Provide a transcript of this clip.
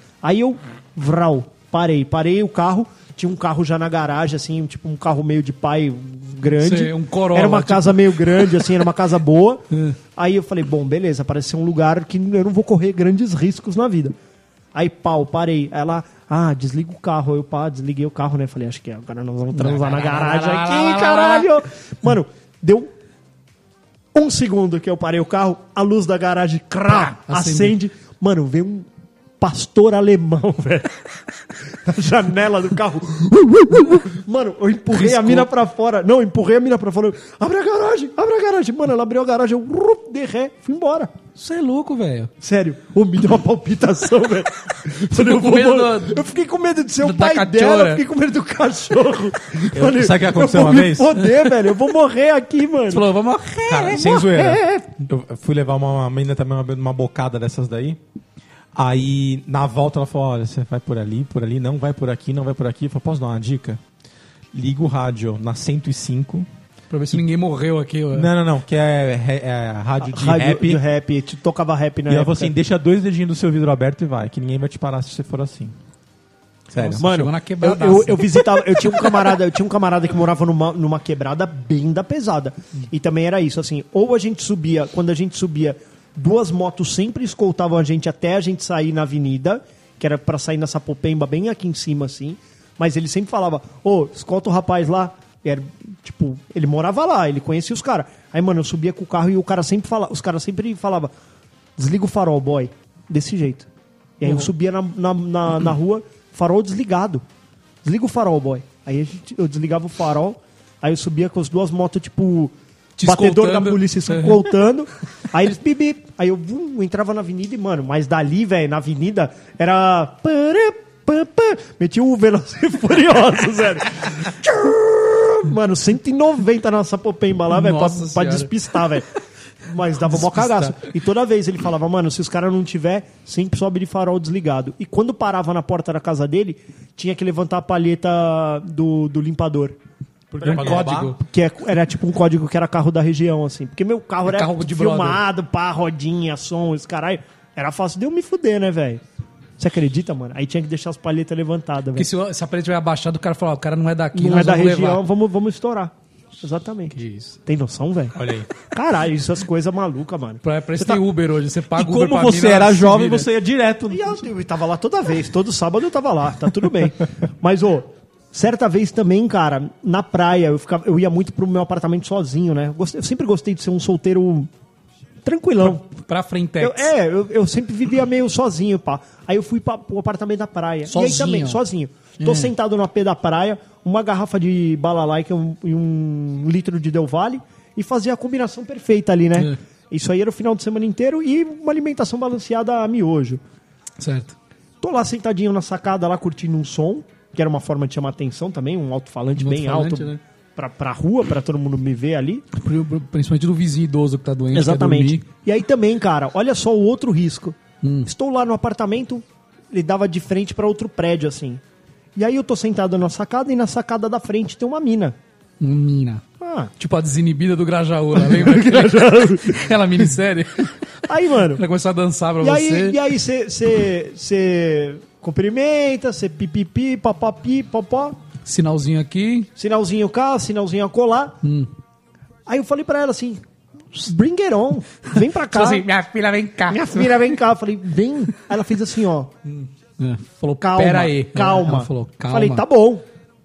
Aí eu, vral, parei. Parei o carro. Tinha um carro já na garagem, assim, tipo um carro meio de pai grande. Sei, um Corolla, Era uma tipo. É. casa meio grande, assim, era uma casa boa. Aí eu falei, bom, beleza, parece ser um lugar que eu não vou correr grandes riscos na vida. Aí, pau, parei. Ela, ah, desliga o carro. Eu, pá, desliguei o carro, né? Falei, acho que agora nós vamos transar na garagem aqui, caralho. Mano, deu um segundo que eu parei o carro, a luz da garagem, crá, acende. Mano, veio um pastor alemão, velho. Na janela do carro. Mano, eu empurrei a mina pra fora. Não, eu empurrei a mina pra fora. Eu, Abre a garagem, abre a garagem. Mano, ela abriu a garagem, eu rup, dei ré, fui embora. Você é louco, velho. Sério, ô, me deu uma palpitação, velho. Falei, eu, com vou medo mor- do- eu fiquei com medo de ser o da pai cachorra. dela, eu fiquei com medo do cachorro. Falei, sabe o que aconteceu eu vou uma me vez? foder, velho, eu vou morrer aqui, mano. Você falou, vamos morrer. Cara, sem zoeira. Eu fui levar uma menina também, uma, uma bocada dessas daí. Aí, na volta, ela falou: olha, você vai por ali, por ali, não vai por aqui, não vai por aqui. Eu falei: posso dar uma dica? Liga o rádio na 105. Pra ver se ninguém morreu aqui, ó. Não, não, não, que é, é- é rádio de Rádio rap. de rap, é. te tocava rap na E ela época. falou assim: deixa dois dedinhos do seu vidro aberto e vai, que ninguém vai te parar se você for assim. Sério. Mano, Chegou na eu, quebradaça. eu, eu visitava, eu tinha um camarada, eu tinha um camarada que morava numa, numa quebrada bem da pesada. E também era isso, assim, ou a gente subia, quando a gente subia, duas motos sempre escoltavam a gente até a gente sair na avenida, que era pra sair na Sapopemba, bem aqui em cima, assim. Mas ele sempre falava, ô, escolta o rapaz lá. E Era, tipo, ele morava lá, ele conhecia os caras. Aí, mano, eu subia com o carro e o cara sempre falava, os caras sempre falava, desliga o farol, boy. Desse jeito. E aí eu subia na, na, na, na rua, farol desligado. Desliga o farol, boy. Aí a gente- eu desligava o farol, aí eu subia com as duas motos, tipo, Te batedor da escoltando. É. polícia assim, escoltando. aí eles bibi. Aí eu vum, entrava na avenida e, mano, mas dali, velho, na avenida, era. pará, pá, pá. Metia o Velociraptor Furioso, velho. Tchum! Mano, 190 na Sapopemba lá, velho, pra, Nossa pra Senhora. despistar, velho. Mas dava mó Despistar. cagaço. E toda vez ele falava, mano, se os caras não tiver, sempre sobe de farol desligado. E quando parava na porta da casa dele, tinha que levantar a palheta do, do limpador. Porque é um código. Que é- era tipo um código que era carro da região, assim. Porque meu carro era É carro de filmado, pá, rodinha, som, esse caralho. Era fácil de eu me fuder, né, velho? Você acredita, mano? Aí tinha que deixar as palhetas levantadas, Porque velho. se, o- se a parede tiver abaixada, o cara fala, ó, o cara não é daqui, Não é nós da vamos região, levar. vamos, vamos estourar. Exatamente. Diz. Tem noção, velho? Olha aí. Caralho, essas coisas malucas, mano. Pra, pra tá- isso tem Uber hoje, você paga E Uber como pra você mina, era se jovem, vira. você ia direto. E eu, eu tava lá toda vez, todo sábado eu tava lá, tá tudo bem. Mas, ô, certa vez também, cara, na praia, eu, ficava, eu ia muito pro meu apartamento sozinho, né? Eu, gostei- eu sempre gostei de ser um solteiro tranquilão. Pra frente. Eu- é, eu, eu sempre vivia meio sozinho, pá. Aí eu fui pra, pro apartamento da praia. E aí Sozinho? também, sozinho. Tô sentado no AP da praia, uma garrafa de balalaica e um, e um litro de Del Valle e fazia a combinação perfeita ali, né? Isso aí era o final de semana inteiro e uma alimentação balanceada a miojo. Certo. Tô lá sentadinho na sacada, lá curtindo um som, que era uma forma de chamar atenção também, um alto-falante Um bem alto-falante, alto né? pra, pra rua, pra todo mundo me ver ali. Pri- pri- Principalmente do vizinho idoso que tá doente. quer dormir. Hum. E aí também, cara, olha só o outro risco. Estou lá no apartamento, ele dava de frente pra outro prédio, assim. E aí eu tô sentado na sacada e na sacada da frente tem uma mina. Mina. Ah, Tipo a desinibida do Grajaú, né? lembra? Aquela minissérie. aí, mano. Ela começou a dançar pra E você. aí, e aí você- você você cumprimenta, você pipipi, papapi, popó. Sinalzinho aqui. sinalzinho cá, sinalzinho acolá. Hum. Aí eu falei pra ela assim, bring it on, vem pra cá. Falou assim, minha filha, vem cá. Minha filha, vem cá. Eu falei, vem. Aí ela fez assim, ó, É, Falou, calma, pera aí. calma. Ela falou, calma. Falei, tá bom.